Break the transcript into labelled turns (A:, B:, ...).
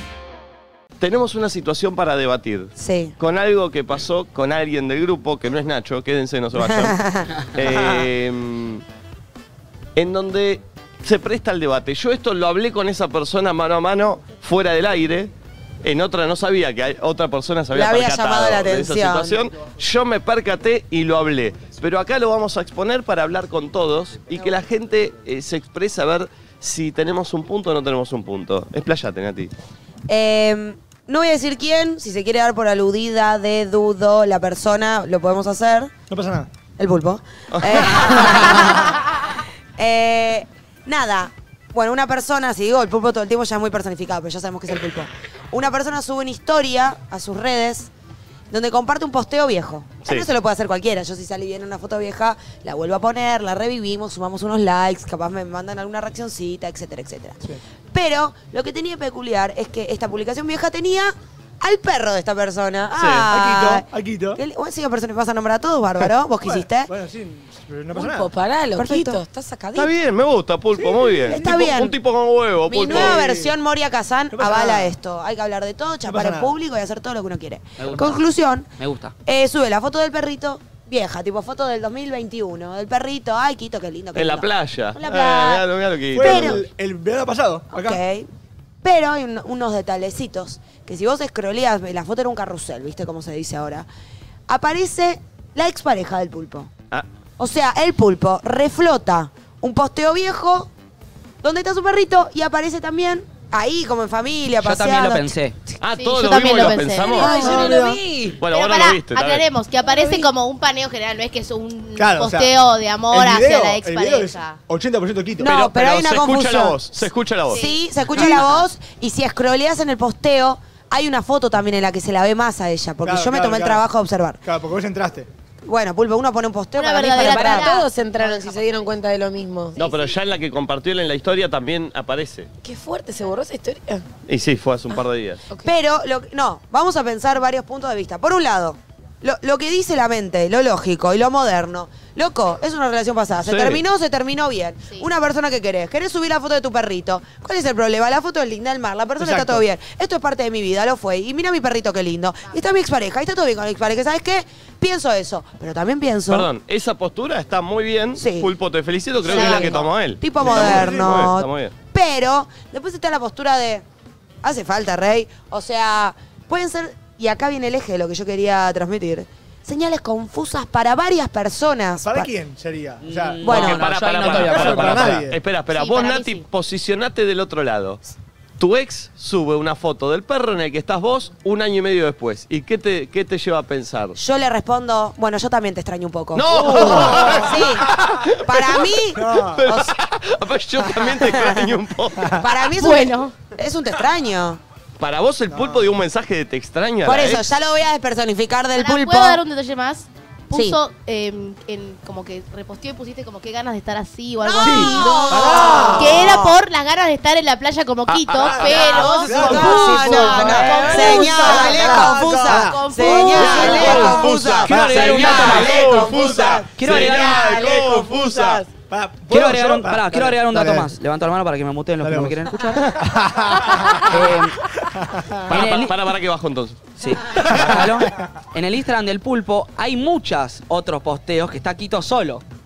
A: Tenemos una situación para debatir.
B: Sí.
A: Con algo que pasó con alguien del grupo, que no es Nacho, quédense, no se vayan. Eh, en donde se presta el debate. Yo esto lo hablé con esa persona mano a mano, fuera del aire. En otra no sabía que hay- otra persona se había,
B: Le había
A: percatado
B: llamado la
A: de
B: atención.
A: esa situación. Yo me percaté y lo hablé. Pero acá lo vamos a exponer para hablar con todos y que la gente eh, se exprese a ver si tenemos un punto o no tenemos un punto. Explayate, Nati.
B: Eh, no voy a decir quién, si se quiere dar por aludida, de dudo, la persona, lo podemos hacer.
C: No pasa nada.
B: El pulpo. Eh, eh, nada. Bueno, una persona, si digo el pulpo todo el tiempo ya es muy personificado, pero ya sabemos que es el pulpo. Una persona sube una historia a sus redes donde comparte un posteo viejo. Ya
A: Sí.
B: No se lo puede hacer cualquiera. Yo si salí bien en una foto vieja, la vuelvo a poner, la revivimos, sumamos unos likes, capaz me mandan alguna reaccioncita, etcétera, etcétera. Pero lo que tenía peculiar es que esta publicación vieja tenía al perro de esta persona.
A: Sí,
B: Ah,
C: Aquito, Aquito.
B: ¿Qué le- Bueno, sí, pero se me vas a nombrar a todos, Bárbaro. ¿Vos qué
C: Bueno,
B: hiciste?
C: Bueno, sí, pero no pasa
D: Pulpo,
C: nada.
D: pará,
B: Perfecto.
D: loquito, estás sacadito.
A: Está bien, me gusta, Pulpo, muy bien.
B: Está
A: Un tipo-
B: bien.
A: Un tipo con huevo,
B: Mi
A: Pulpo.
B: nueva versión Moria Kazan
C: No pasa
B: avala
C: nada.
B: esto. Hay que hablar de todo, chapar
C: pasa
B: en
C: nada.
B: público y hacer todo lo que uno quiere.
E: Me gusta.
B: Conclusión,
E: Me gusta.
B: eh, sube la foto del perrito vieja, tipo foto del 2021, del perrito. Ay, Quito, qué lindo. qué
A: En la
B: lindo.
A: playa.
B: En la playa.
A: Eh, mirá lo- mirá lo que
C: Fue
B: Pero-
C: el, el verano pasado, acá.
B: Ok. Pero hay un- unos detalecitos que si vos escroleas, la foto era un carrusel, ¿viste cómo se dice ahora? Aparece la expareja del pulpo.
A: Ah,
B: O sea, el pulpo reflota un posteo viejo donde está su perrito y aparece también ahí, como en familia,
E: Yo también
B: paseando.
E: lo pensé.
A: Ah,
F: Sí,
A: todos
F: yo
A: lo vimos
F: también
A: y lo
F: lo pensé.
A: pensamos.
D: Ay, yo no
C: Mira.
D: lo vi.
F: Pero
A: Bueno, vos no
F: pará,
A: lo viste. tal vez.
F: aclaremos que aparece como un paneo general, no es que es un
C: Claro, o sea,
F: posteo de amor
C: el
F: hacia
C: video-
F: la
C: el video es
F: expareja.
C: 80% Quito.
B: No, pero hay una
A: se escucha la
B: confusión.
A: voz, se escucha la voz.
B: Sí, se escucha la voz y si escroleas en el posteo, hay una foto también en la que se la ve más a ella, porque
C: Claro,
B: yo me
C: claro,
B: tomé el
C: claro.
B: trabajo de observar.
C: Claro, porque vos entraste.
B: Bueno, pulpo, uno pone un posteo
F: Una
B: para mí,
F: verdadera
B: para- para-
F: tarada.
D: Todos entraron si se dieron cuenta de lo mismo.
A: No, pero ya en la que compartió él en la historia también aparece.
D: Qué fuerte, ¿se borró esa historia?
A: Y sí, fue hace un par de días.
B: Pero, lo, no, vamos a pensar varios puntos de vista. Por un lado, lo, lo que dice la mente, lo lógico y lo moderno. Loco, es una relación pasada. Se
A: Sí.
B: terminó, se terminó bien.
F: Sí.
B: Una persona que querés, querés subir la foto de tu perrito. ¿Cuál es el problema? La foto es linda del mar, la persona está
C: Exacto.
B: todo bien. Esto es parte de mi vida, lo fue. Y mira mi perrito, qué lindo. Y está mi expareja, y está todo bien con mi expareja. ¿Sabes qué? Pienso eso. Pero también pienso.
A: Perdón, esa postura está muy bien.
B: Sí.
A: Pulpo, te felicito, creo
B: Sí.
A: que es la que tomó él.
B: Tipo
A: Está muy bien,
B: moderno.
A: Está muy bien.
B: Pero después está la postura de. Hace falta, Rey. O sea, pueden ser. Y acá viene el eje de lo que yo quería transmitir. Señales confusas para varias personas.
C: ¿Para
B: Pa-
C: quién sería? O sea,
E: Mm,
B: Bueno.
A: Porque
E: no, no,
A: pará,
E: yo ahí
A: pará,
E: no estoy de
A: pará,
C: acuerdo.
A: pará, pará,
C: Para
A: pará.
C: nadie.
A: Espera, espera.
F: Sí,
A: Vos,
F: para mí
A: Nati,
F: sí.
A: posicionate del otro lado. Tu ex sube una foto del perro en el que estás vos un año y medio después. ¿Y qué te, qué te lleva a pensar?
B: Yo le respondo, bueno, yo también te extraño un poco.
A: ¡No!
B: Sí. Para mí.
C: No.
B: o sea,
A: Yo también te extraño un poco.
B: para mí es,
F: Bueno.
B: un, es un te extraño.
A: Para vos el pulpo dio un mensaje de te extraño. a
B: Por
A: la
B: eso,
A: ex.
B: ya lo voy a despersonificar del
F: Pará,
B: pulpo.
F: ¿Puedo dar un detalle más?
B: Sí.
F: Puso eh, en, como que reposteó y pusiste como que ganas de estar así o algo
B: ¡No!
F: así.
B: ¡Pará!
F: Que era por las ganas de estar en la playa como
A: Ah,
F: Quito, pero.
C: claro,
B: No,
C: Confuso,
B: no, no.
C: eh.
B: Señales confusas.
F: Confuso.
B: Señales
A: Señales
B: confusas.
A: confusas.
B: Señales
A: Señales
B: confusas.
E: Quiero agregar,
A: Señales confusas.
C: Pará,
E: quiero
C: ¿puedo
E: agregar
C: yo?
E: un, pará,
C: Pará,
E: quiero agregar un
C: dale,
E: dato
C: dale.
E: más. Levanto la mano para que me muteen los
C: Dale
E: que no me
C: vos.
E: quieren escuchar. Eh,
A: Para,
E: en el-
A: para, para, para que bajo entonces.
E: Sí, bájalo. En el Instagram del pulpo hay muchos otros posteos que está Quito solo.